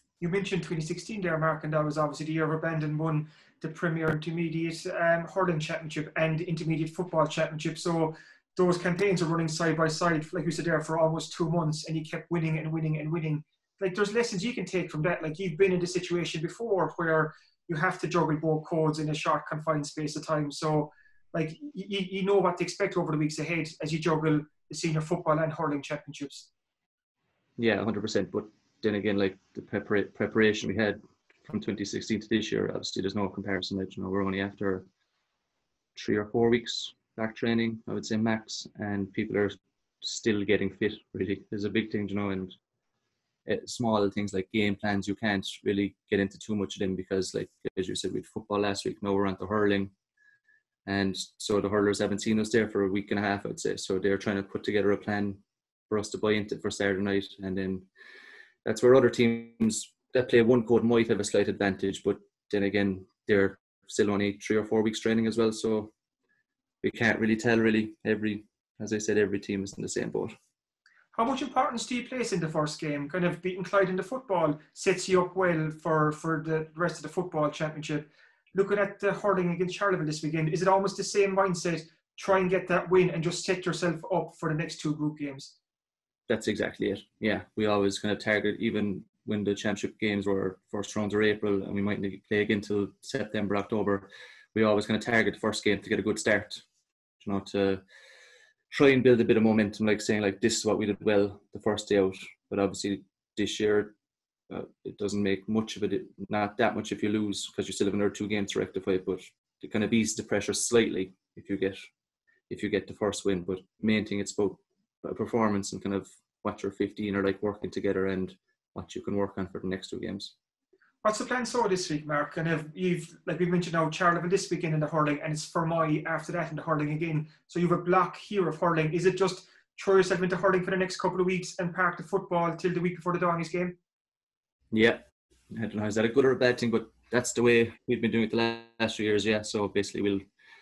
You mentioned 2016 there, Mark, and that was obviously the year where Bandon won the Premier Intermediate um, Hurling Championship and Intermediate Football Championship. So those campaigns are running side by side, like you said there, for almost two months, and you kept winning and winning and winning. Like there's lessons you can take from that. Like you've been in the situation before where you have to juggle both codes in a short confined space of time. So like you, you know what to expect over the weeks ahead as you juggle the senior football and hurling championships. Yeah, 100%. But then again, like the prepar- preparation we had from 2016 to this year, obviously there's no comparison. Like, you know, we're only after three or four weeks back training, I would say max, and people are still getting fit. Really, is a big thing, you know, and uh, small things like game plans you can't really get into too much of them because, like as you said, with football last week, now we're on to hurling, and so the hurlers haven't seen us there for a week and a half, I'd say. So they're trying to put together a plan for us to buy into for Saturday night, and then that's where other teams that play one code might have a slight advantage, but then again, they're still only three or four weeks training as well, so we can't really tell. Really, every as I said, every team is in the same boat. How much importance do you place in the first game? Kind of beating Clyda in the football sets you up well for for the rest of the football championship. Looking at the hurling against Charleville this weekend, is it almost the same mindset? Try and get that win and just set yourself up for the next two group games. That's exactly it. Yeah, we always kind of target even when the championship games were first rounds or April, and we might play again till September, October. We always kind of target the first game to get a good start. You know, to try and build a bit of momentum, like saying like this is what we did well the first day out. But obviously this year, uh, it doesn't make much of it. Not that much if you lose because you still have another two games to rectify. But it kind of eases the pressure slightly if you get if you get the first win. But main thing it's about performance and kind of what your 15 are like working together and what you can work on for the next two games. What's the plan so this week, Mark? And if you've, like we mentioned now, Charleville this weekend in the hurling, and it's Fermoy after that in the hurling again. So you have a block here of hurling. Is it just throw yourself into hurling for the next couple of weeks and park the football till the week before the Doheny's game? Yeah, I don't know, is that a good or a bad thing? But that's the way we've been doing it the last few years. Yeah, so basically we'll